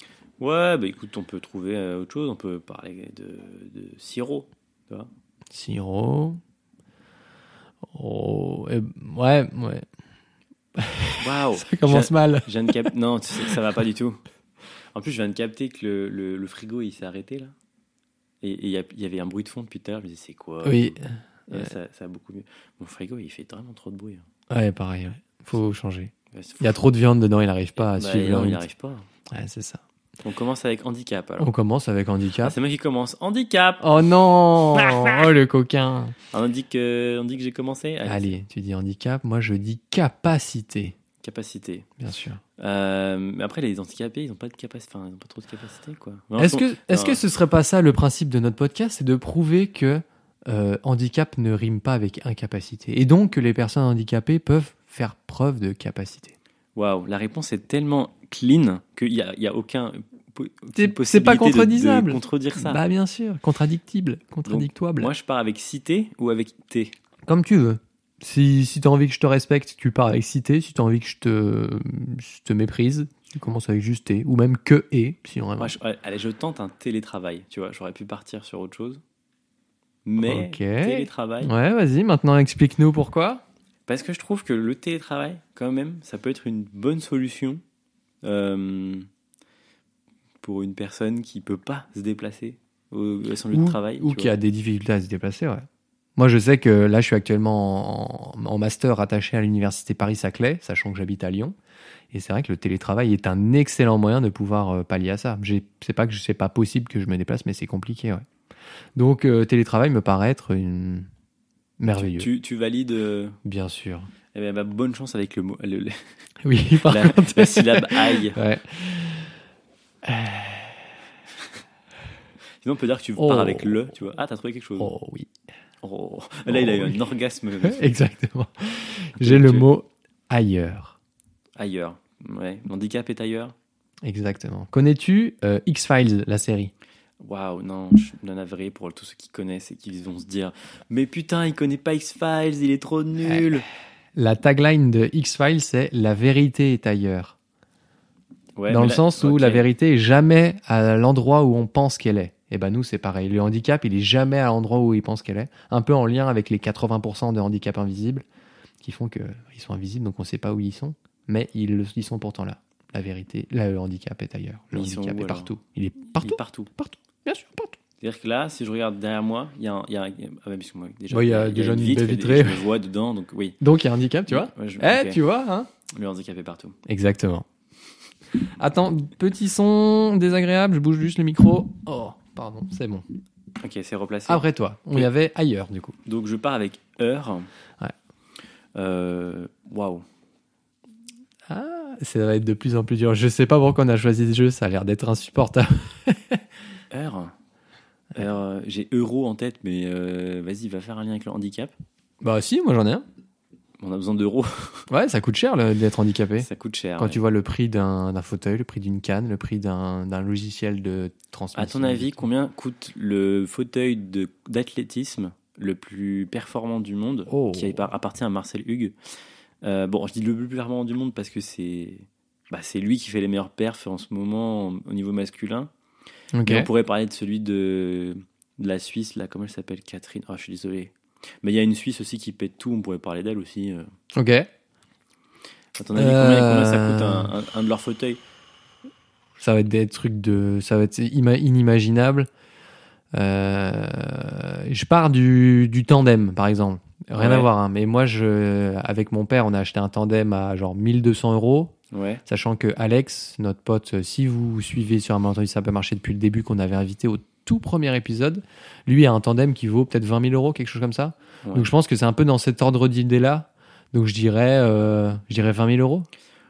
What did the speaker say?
Ouais, bah écoute, on peut trouver euh, autre chose. On peut parler de, de sirop. Sirop. Oh, eh, ouais, ouais. Waouh Ça commence mal. Je viens de cap- Non, tu sais, ça va pas du tout. En plus, je viens de capter que le, le- le frigo, il s'est arrêté, là. Et et il y, a- il y avait un bruit de fond depuis tout à l'heure. Je me disais, c'est quoi Oui, Et là, ouais. ça, ça a beaucoup mieux. Mon frigo, il fait vraiment trop de bruit. hein. ouais, pareil. ouais. Faut changer. Bah, c'est- Il y a trop de viande dedans, il n'arrive pas à Bah, suivre. non, le il n'y rythme. arrive pas. Ouais, c'est ça. On commence avec handicap, alors. On commence avec Ah, handicap. c'est moi qui commence. Handicap Oh non Oh le coquin Ah, On dit que, on dit que j'ai commencé Allez, Allez, tu dis handicap, moi je dis capacité. Capacité. Bien sûr. Euh, mais après, les handicapés, ils n'ont pas, de capaci- enfin, ils ont pas trop de capacité, quoi. Non, Est-ce ils que, est-ce que ce serait pas ça le principe de notre podcast C'est de prouver que euh, handicap ne rime pas avec incapacité. Et donc que les personnes handicapées peuvent faire preuve de capacité. sont- Waouh, la réponse est tellement clean qu'il n'y a, il y a aucun. po- C'est- possibilité c'est pas de- de contredisable. contredire ça. Bah bien sûr, contradictible, contradictoire. Moi, je pars avec cité ou avec T. Comme tu veux. Si, si t'as envie que je te respecte, tu pars avec cité. Si t'as envie que je te, je te méprise, tu commences avec juste et. Ou même que et, si on Moi, vraiment. je, allez, je tente un télétravail, tu vois. J'aurais pu partir sur autre chose. Mais Ok. télétravail. Ouais, vas-y, maintenant explique-nous pourquoi. Parce que je trouve que le télétravail, quand même, ça peut être une bonne solution euh, pour une personne qui peut pas se déplacer au, à son lieu ou, de travail. ou tu qui vois. a des difficultés à se déplacer, ouais. Moi, je sais que là, je suis actuellement en, en master attaché à l'université Paris-Saclay, sachant que j'habite à Lyon. Et c'est vrai que le télétravail est un excellent moyen de pouvoir euh, pallier à ça. J'ai- C'est pas que je- c'est pas possible que je me déplace, mais c'est compliqué, ouais. Donc, euh, télétravail me paraît être une... merveilleux. tu, tu valides. euh, Bien sûr. eh ben, bah, bonne chance avec le mot, le- le- Oui, par la, contre. la syllabe aïe. Ouais. Sinon, on peut dire que tu Oh. pars avec le. Tu vois. Ah, t'as trouvé quelque chose. Oh oui, Oh. Là, il a eu Oh. un orgasme exactement. J'ai le mot ailleurs. ailleurs. Ouais. L'handicap est ailleurs. Exactement. Connais-tu euh, X-Files, la série Waouh, non, je suis bien navré pour tous ceux qui connaissent et qui vont se dire Mais putain, il connaît pas X-Files, il est trop nul. La tagline de X-Files, c'est La vérité est ailleurs. Ouais, dans mais le là- sens où ok. la vérité est jamais à l'endroit où on pense qu'elle est. Et ben nous, c'est pareil. Le handicap, il est jamais à l'endroit où il pense qu'elle est. Un peu en lien avec les 80% de handicap invisibles qui font que euh, ils sont invisibles, donc on sait pas où ils sont. Mais ils, le- ils sont pourtant là. La vérité, là, le handicap est ailleurs. Le Mais ils sont handicap où, est alors partout. Il est Il est partout, partout. bien sûr, partout. C'est-à-dire que là, si je regarde derrière moi, il y a, un- il y a un- ah ouais, parce que moi, déjà, Ouais, il y a déjà une baie et des- vitrée. Je me vois dedans, donc oui. Donc il y a handicap, tu vois Ouais, je- Eh, ok. tu vois, hein Le handicap est partout. Exactement. Attends, petit son désagréable, je bouge juste le micro. Oh, pardon, c'est bon. Ok, c'est replacé. Après toi, on y avait ailleurs du coup. Donc je pars avec heure. Ouais. Euh, Waouh. Ah, ça va être de plus en plus dur. Je sais pas pourquoi on a choisi ce jeu, ça a l'air d'être insupportable. Heure. Heure, euh, J'ai euro en tête, mais euh, vas-y, va faire un lien avec le handicap. Bah si, moi j'en ai un. On a besoin d'euros. Ouais, ça coûte cher le- d'être handicapé. Ça coûte cher. Quand ouais. tu vois le prix d'un d'un fauteuil, le prix d'une canne, le prix d'un d'un logiciel de transmission. À ton avis, combien coûte le fauteuil de- d'athlétisme le plus performant du monde, Oh. qui appart- appartient à Marcel Hugues Euh, Bon, je dis le plus performant du monde parce que c'est bah, c'est lui qui fait les meilleurs perfs en ce moment en- au niveau masculin. Ok. Mais on pourrait parler de celui de, de la Suisse, là, comment elle s'appelle Catherine Oh, je suis désolé. Mais il y a une Suisse aussi qui pète tout, on pourrait parler d'elle aussi. euh. Ok. À ton avis, combien, combien ça Euh. coûte un, un- un de leurs fauteuils Ça va être des trucs de. Ça va être ima- inimaginable. Euh, je pars du, du tandem, par exemple. Rien à Ouais. voir, hein. mais moi, je, avec mon père, on a acheté un tandem à genre 1200 euros. Ouais. Sachant que Alex, notre pote, euh, si vous suivez sur un malentendu, ça peut marcher depuis le début qu'on avait invité au tout premier épisode, lui a un tandem qui vaut peut-être 20 000 euros, quelque chose comme ça. Ouais. Donc je pense que c'est un peu dans cet ordre d'idée-là. Donc je dirais, euh, je dirais 20 000 euros.